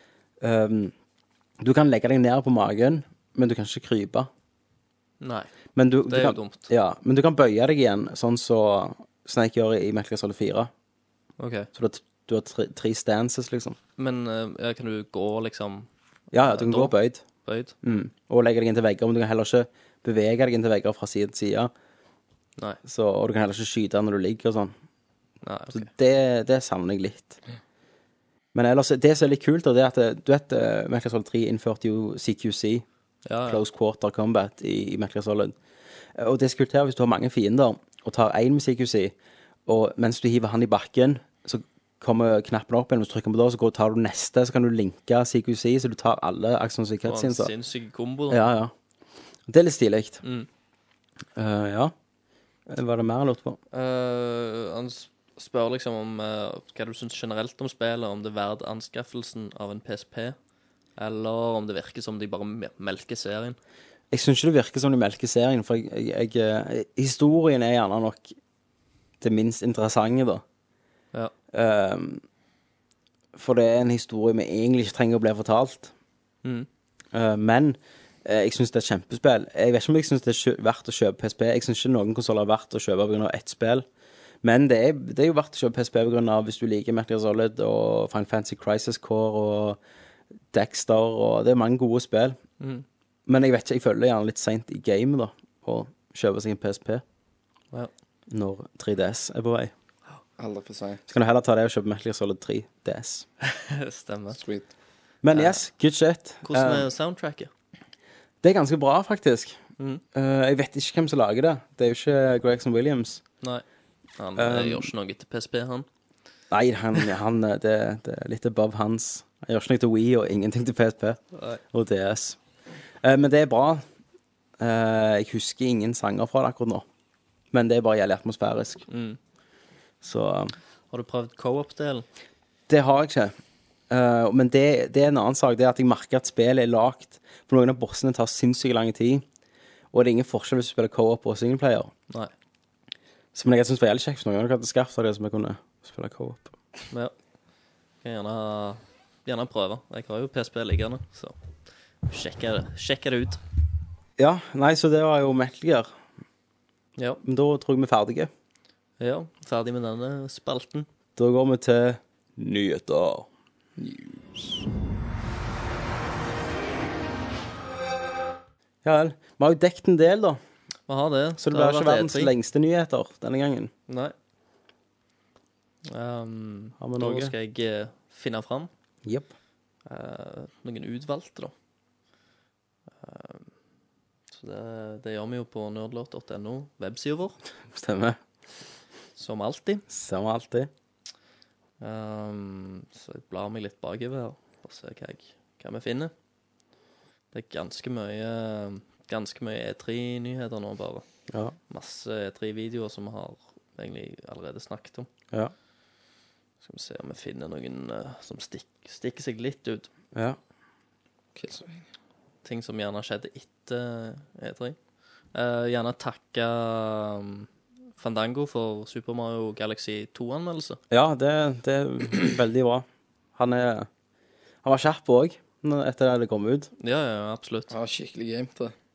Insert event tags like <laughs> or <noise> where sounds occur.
um, Du kan legge deg ned på magen, men du kan ikke krype. Nei. Men du, Det du er jo kan, dumt. Ja, men du kan bøye deg igjen, sånn som Snake gjør i Metal Gear Solid 4. OK. Så da t- Du har tre, tre stances, liksom. Men eh, ja, kan du gå, liksom Ja, ja, du kan Da- gå bøyd. bøyd? Mm. Og legge deg inntil vegger, men du kan heller ikke bevege deg inntil vegger fra side til side. Nei. Så, og du kan heller ikke skyte når du ligger og sånn. Nei, Så ok. det, det savner jeg litt. Men ellers, det som er litt kult, da, det er at det- du vet, eh, Metal Solid 3 innførte jo CQC, Ja, ja. Close Quarter Combat, i, i Metal Solid. Eh, Og det er så kult her, hvis du har mange fiender, og tar én med CQC, og mens du hiver han i bakken, så kommer knappen opp igjen, og så trykker du på det, og så går, tar du neste, så kan du linke CQC, så du tar alle actions i Det var en cutscenes. da. sinnssyk kombo. da. Ja, ja. Det er litt stilig. Mm. Eh, ja. Var det mer jeg lurte på? Eh, han s- spør liksom om eh, hva du syns generelt om spillet, om det er verdt anskaffelsen av en PSP, eller om det virker som de bare me- melker serien. Jeg syns ikke det virker som de melker serien, for jeg, jeg, jeg, historien er gjerne nok det minst interessante, da. <laughs> Ja. Ehm, for det er en historie vi egentlig ikke trenger å bli fortalt. Mm. Eh, men eh, jeg syns det er et kjempespill. Jeg vet ikke om jeg syns det er kjø- verdt å kjøpe PSP. Jeg syns ikke noen konsoller er verdt å kjøpe pga. ett spill. Men det er, det er jo verdt å kjøpe PSP på grunn av hvis du liker Metal Gear Solid og Final Fantasy Crisis Core og Dexter og Det er mange gode spill. Mm. Men jeg vet ikke, jeg føler det er gjerne litt seint i gamet, da, å kjøpe seg en PSP Ja. når 3DS er på vei. Aldri for seint. Så kan du heller ta det og kjøpe Metal Gear Solid 3 DS. Stemmer. Street. Men yes, good shit. Hvordan Eh, er soundtracket? det er ganske bra, faktisk. Mm. Eh, jeg vet ikke hvem som lager det. Det er jo ikke Gregson Williams. Nei. Han eh, Um, gjør ikke noe til PSP, han. Nei, han, han eh, det, det er litt above hans. Han gjør ikke noe til Wii og ingenting til PSP Nei. og DS. Eh, men det er bra. Eh, jeg husker ingen sanger fra det akkurat nå. Men det er bare jævlig atmosfærisk. Mm. Så eh, Har du prøvd co-op-delen? Det har jeg ikke. Eh, men det, det er en annen sak. Det er at jeg merker at spillet er lagd For noen av bossene tar sinnssykt lang tid. Og det er ingen forskjell hvis du spiller co-op og singleplayer. Nei. Så, men jeg syns det var jævlig kjekt for noen hadde skaffet seg det som jeg kunne spille co-op. Men ja. Kan gjerne, gjerne prøve. Jeg har jo PSP liggende, så sjekke det, sjekke det ut. Ja, nei, så det var jo Metal Gear. Ja. Men da tror jeg vi er ferdige. ja. Ferdig med denne spalten. Da går vi til nyheter. Ja vel. Vi har jo dekket en del, da. Vi har det. Så det har blir ikke vært verdens E3. lengste nyheter denne gangen. Nei. Ehm, Har vi da noe? skal jeg eh, finne fram Jepp. eh, noen utvalgte, da. Ehm, så det, det gjør vi jo på nerdlåt.no, websida vår, Stemmer. som alltid. Som alltid. Ehm, så jeg blar meg litt bakover her, bare se hva, jeg, hva vi finner. Det er ganske mye Ganske mye E3-nyheter nå, bare. Ja. Masse E3-videoer som vi har egentlig allerede snakket om. Ja. Skal vi se om vi finner noen eh, som stikk, stikker seg litt ut. Ja. Ting som gjerne skjedde etter E3. Eh, gjerne takke um, Fandango for Super Mario Galaxy 2-anmeldelse. ja det, det er veldig bra. Han er Han var kjapp òg, etter det det kom ut. Ja, ja, absolutt. Han har skikkelig gamet det.